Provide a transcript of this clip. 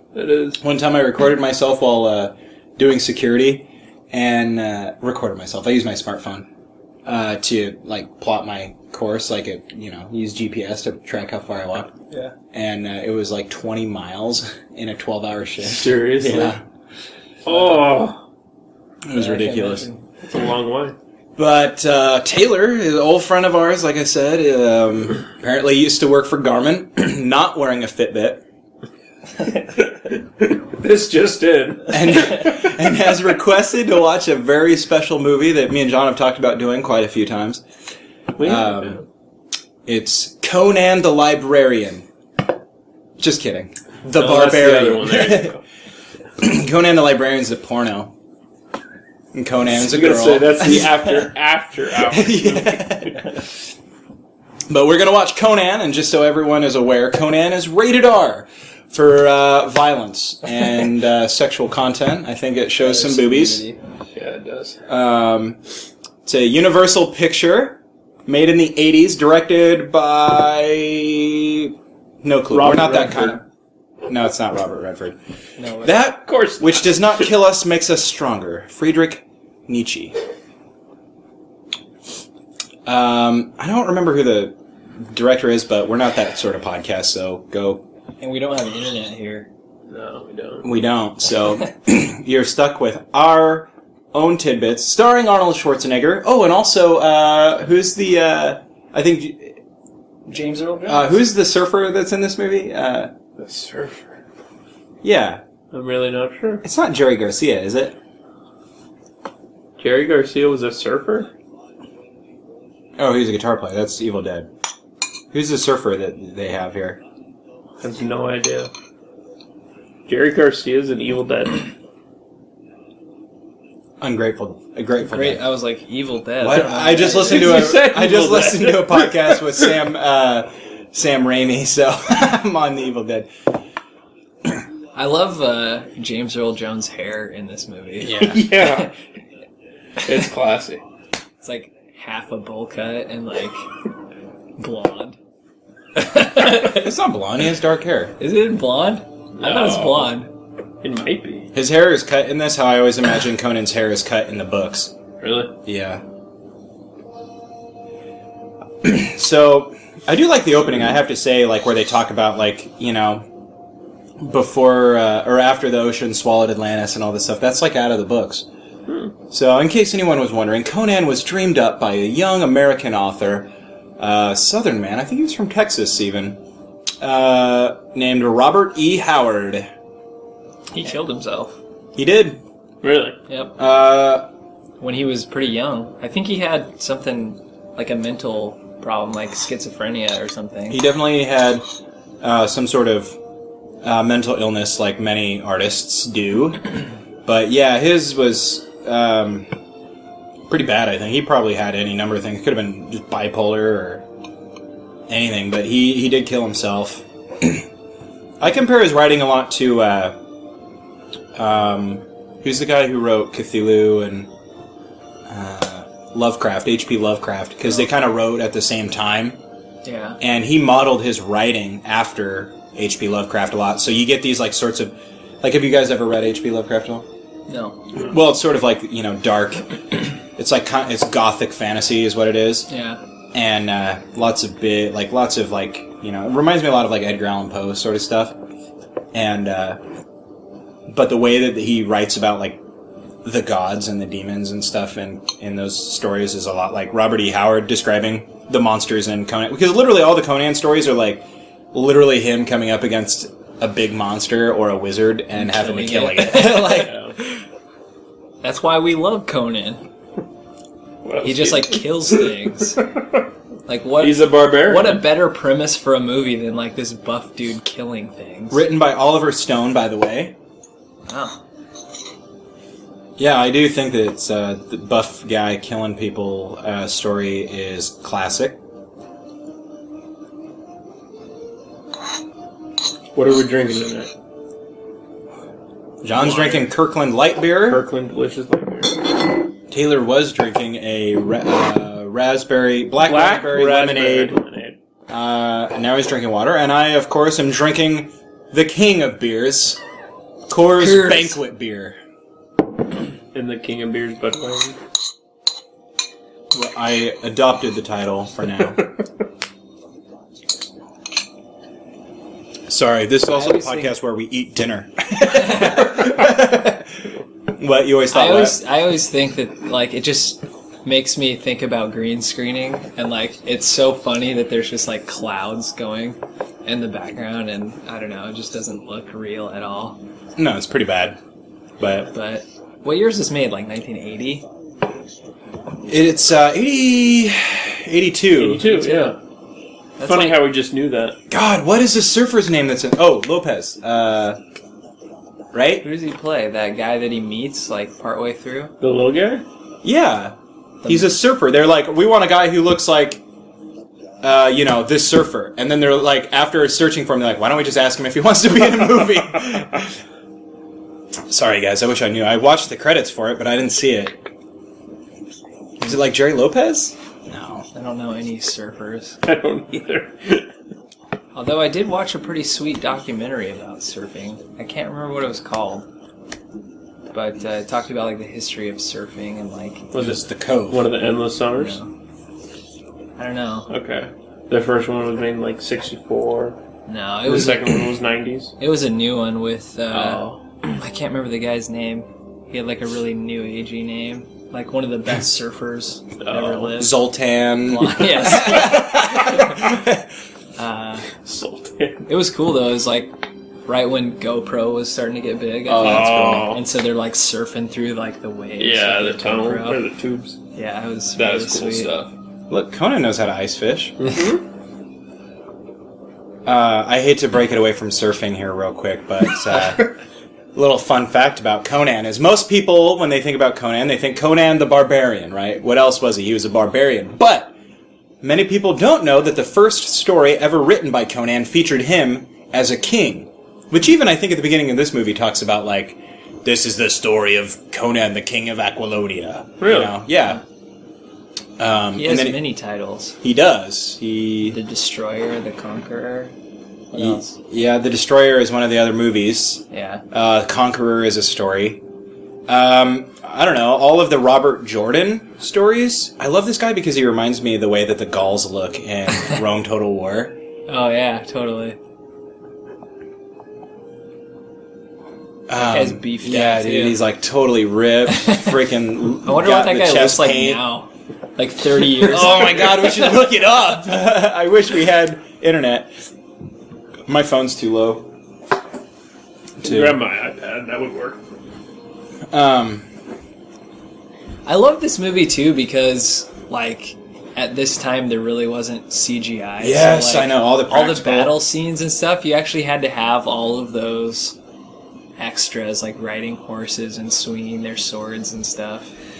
It is. One time I recorded myself while uh, doing security and uh, recorded myself. I used my smartphone uh, to like plot my course, like it, you know, use GPS to track how far I walked. Yeah. And uh, it was like 20 miles in a 12 hour shift. Seriously? Yeah, Oh, it was Yeah, I can ridiculous. imagine. it's a long way. But uh, Taylor, an old friend of ours, like I said, um, apparently used to work for Garmin, not wearing a Fitbit, This just in. and, and has requested to watch a very special movie that me and John have talked about doing quite a few times. We Um, It's Conan the Librarian. Just kidding. The no, that's the other Barbarian. one. There you go. Conan the Librarian's the porno. And Conan's a I'm gonna girl. say that's the after after hours. Yeah. But we're gonna watch Conan, and just so everyone is aware, Conan is rated R for uh, violence and uh, sexual content. I think it shows some There's boobies. nudity. yeah, it does. Um, it's a Universal picture made in the 80s, directed by. No clue. Robert We're not that Redford. kind of. No, it's not Robert Redford. No way. Of That, course. which does not kill us, makes us stronger. Friedrich Nietzsche. Um, I don't remember who the director is, but we're not that sort of podcast, so go. and we don't have internet here. No, we don't. We don't, so you're stuck with our own tidbits, starring Arnold Schwarzenegger. Oh, and also, uh, who's the, uh, I think, James Earl Jones. uh, who's the surfer that's in this movie? Uh, The surfer. yeah. I'm really not sure. It's not Jerry Garcia, is it? Jerry Garcia was a surfer. Oh, he's a guitar player. That's Evil Dead. Who's the surfer that they have here? I have no idea. Jerry Garcia is an Evil Dead. Ungrateful. A grateful. Great. Dead. I was like Evil Dead. Why- I just listened to You said a, I just Evil Dead. listened to a podcast with Sam uh, Sam Raimi, so I'm on the Evil Dead. I love uh, James Earl Jones' hair in this movie. yeah. It's classy. It's like half a bowl cut and like blonde. It's not blonde. He has dark hair. Is it blonde? I thought it was No. blonde. It might be. His hair is cut in this. How I always imagine Conan's hair is cut in the books. Really? Yeah. so I do like the opening. I have to say, like where they talk about like you know before uh, or after the ocean swallowed Atlantis and all this stuff. That's like out of the books. So, in case anyone was wondering, Conan was dreamed up by a young American author, uh, Southern man. I think he was from Texas, even. Uh, named Robert E. Howard. He killed himself. He did. Really? Yep. Uh, When he was pretty young, I think he had something like a mental problem, like schizophrenia or something. he definitely had uh, some sort of uh, mental illness, like many artists do. But yeah, his was um, pretty bad. I think he probably had any number of things. Could have been just bipolar or anything. But he he did kill himself. I compare his writing a lot to uh, um, who's the guy who wrote Cthulhu and uh, Lovecraft, H.P. Lovecraft, because they kind of wrote at the same time yeah. and he modeled his writing after H.P. Lovecraft a lot. So you get these like sorts of like have you guys ever read H.P. Lovecraft at all? No. Well, it's sort of like you know dark. It's like kind- it's gothic fantasy is what it is, Yeah. and uh, lots of bit like lots of like you know it reminds me a lot of like Edgar Allan Poe sort of stuff, and uh, but the way that he writes about like the gods and the demons and stuff in in those stories is a lot like Robert E. Howard describing the monsters in Conan because literally all the Conan stories are like literally him coming up against a big monster or a wizard and, having to kill killing it. it. like Yeah. That's why we love Conan. What else He just do you- like kills things. Like what? he's a barbarian. what a better premise for a movie than like this buff dude killing things. written by Oliver Stone, by the way. Oh, Wow. Yeah, I do think that it's, uh, the buff guy killing people uh, story is classic. What are we drinking tonight? John's drinking Kirkland light beer. Kirkland delicious light beer. Taylor was drinking a ra- uh, raspberry, black, raspberry, lemonade. Uh, and now he's drinking water. And I, of course, am drinking the king of beers, Coors Coors. Banquet Beer. And the king of beers, Budweiser. Well, I adopted the title for now. Sorry, this is also a always think- podcast where we eat dinner. what you always I thought? always what? I always think that like it just makes me think about green screening and like it's so funny that there's just like clouds going in the background and I don't know, it just doesn't look real at all. No, it's pretty bad, but But what years was made? Like 1980? it, it's uh, 80, 82. 82, yeah. That's Funny like- how we just knew that. God, what is the surfer's name? That's in? Oh, Lopez. Uh, Who right? does he play? That guy that he meets like partway through? The little guy? Yeah, he's a surfer. They're like, we want a guy who looks like. Uh, you know this surfer, and then they're like, after searching for him, they're like, "Why don't we just ask him if he wants to be in a movie?" Sorry, guys. I wish I knew. I watched the credits for it, but I didn't see it. Is it like Jerry Lopez? No. I don't know any surfers. I don't either. Although I did watch a pretty sweet documentary about surfing. I can't remember what it was called. But uh, it talked about like the history of surfing and like It Was was it the Cove. one of the endless summers? I don't know. Okay. The first one was made in like 64. No, it The was second one was 90s. it was a new one with uh, Oh. I can't remember the guy's name. He had like a really new agey name, like one of the best surfers ever Oh. lived. Zoltan. yes, Sultan. it was cool though. It was like right when GoPro was starting to get big. I Oh, think. that's cool. Oh. And so they're like surfing through like the waves. Yeah, the with their tunnel. GoPro. Or the tubes. Yeah, it was That really is cool sweet. stuff. Look, Conan knows how to ice fish. Uh, I hate to break it away from surfing here, real quick, but uh, a little fun fact about Conan is most people, when they think about Conan, they think Conan the Barbarian, right? What else was he? He was a barbarian. But many people don't know that the first story ever written by Conan featured him as a king, which even I think at the beginning of this movie talks about like. This is the story of Conan, the king of Aquilonia. You Really? know? Yeah. Um, He and has then it- many titles: he does. He. the Destroyer, the Conqueror. What he- else? yeah, The Destroyer is one of the other movies. Yeah. Uh, Conqueror is a story. Um, I don't know. All of the Robert Jordan stories. I love this guy because he reminds me of the way that the Gauls look in Rome Total War. Oh yeah, totally. Um, guy's beefed yeah, out, dude. too. He's like totally ripped, freaking. I wonder got what that the guy looks chest like paint. now. Like 30 years. Oh my god, we should look it up. I wish we had internet. My phone's too low. Too. Grab my iPad. That would work. Um, I love this movie too because like at this time there really wasn't CGI. so, Yes, like, I know, all the all the practical- battle scenes and stuff. You actually had to have all of those extras like riding horses and swinging their swords and stuff.